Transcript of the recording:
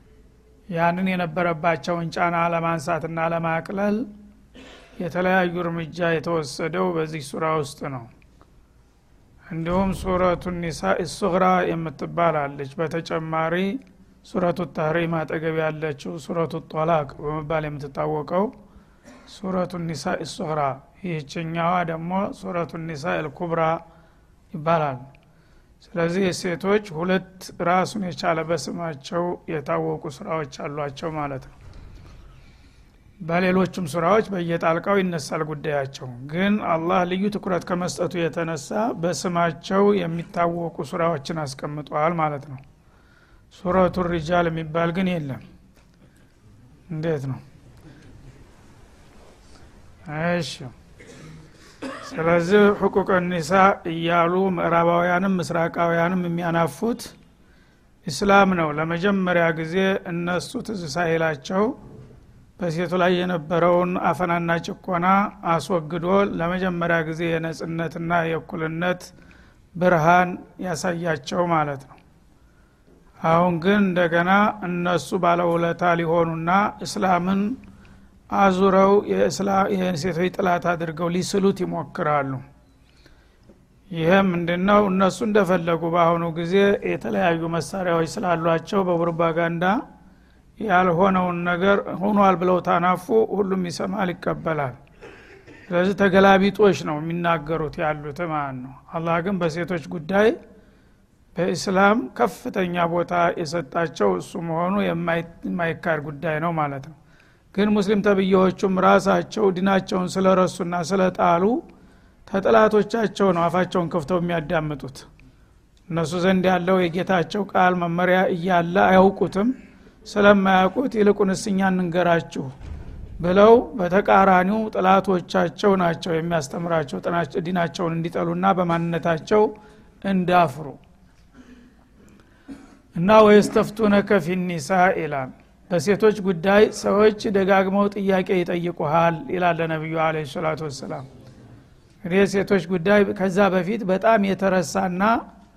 ያንን የነበረባቸውን ጫና ለማንሳትና ለማቅለል የተለያዩ እርምጃ የተወሰደው በዚህ ሱራ ውስጥ ነው። እንዲሁም ሱረቱ ኒሳ ሱግራ የምትባል አለች በተጨማሪ ሱረቱ ተህሪም አጠገብ ያለችው ሱረቱ ጦላቅ በመባል የምትታወቀው ሱረቱ ኒሳ ሱግራ ይህችኛዋ ደግሞ ሱረቱ ኒሳ ልኩብራ ይባላል። ስለዚህ የሴቶች ሁለት ራሱን የቻለ በስማቸው የታወቁ ስራዎች አሏቸው ማለት ነው። በሌሎችም ስራዎች በየጣልቃው ይነሳል ጉዳያቸው። ግን አላህ ልዩ ትኩረት ከመስጠቱ የተነሳ በስማቸው የሚታወቁ ስራዎችን አስቀምጠዋል ማለት ነው ሱረቱ ሪጃል የሚባል ግን የለም። እንዴት ነው? እሺ። ስለዚህ ሕቁቅ ኒሳ እያሉ ምዕራባውያንም ምስራቃውያንም የሚያናፉት ኢስላም ነው። ለመጀመሪያ ጊዜ እነሱ ትዝ ሳይላቸው በሴቱ ላይ የነበረውን አፈናና ጭቆና አስወግዶ ለመጀመሪያ ጊዜ የነጽነትና የእኩልነት ብርሃን ያሳያቸው ማለት ነው አሁን ግን እንደገና እነሱ ባለውለታ ሊሆኑና እስላምን አዙረው የሴቶች ጥላት አድርገው ሊስሉት ይሞክራሉ። ይህም ምንድነው? እነሱ እንደፈለጉ በአሁኑ ጊዜ የተለያዩ መሳሪያዎች ስላሏቸው በፕሮፓጋንዳ ያልሆነውን ነገር ሆኗል ብለው ታናፉ ሁሉም ይሰማል ይቀበላል። ስለዚህ ተገላቢጦች ነው የሚናገሩት ያሉት ማለት ነው። አላህ ግን በሴቶች ጉዳይ በኢስላም ከፍተኛ ቦታ የሰጣቸው እሱ መሆኑ የማይካድ ጉዳይ ነው ማለት ነው። ግን ሙስሊም ተብዬዎቹም ራሳቸው ዲናቸውን ስለረሱና ስለጣሉ ተጥላቶቻቸው ነው አፋቸውን ከፍተው የሚያዳምጡት። እነሱ ዘንድ ያለው የጌታቸው ቃል መመሪያ እያለ አያውቁትም። ስለማያውቁት ይልቁንስ እኛ እንንገራችሁ ብለው በተቃራኒው ጥላቶቻቸው ናቸው የሚያስተምራቸው ዲናቸውን እንዲጠሉና በማንነታቸው እንዳፍሩ እና ወየስተፍቱነከ ፊኒሳ ይላል። በሴቶች ጉዳይ ሰዎች ደጋግመው ጥያቄ ይጠይቁሃል ይላል ለነቢዩ አለ ሰላቱ ወሰላም። እንግዲህ ሴቶች ጉዳይ ከዛ በፊት በጣም የተረሳና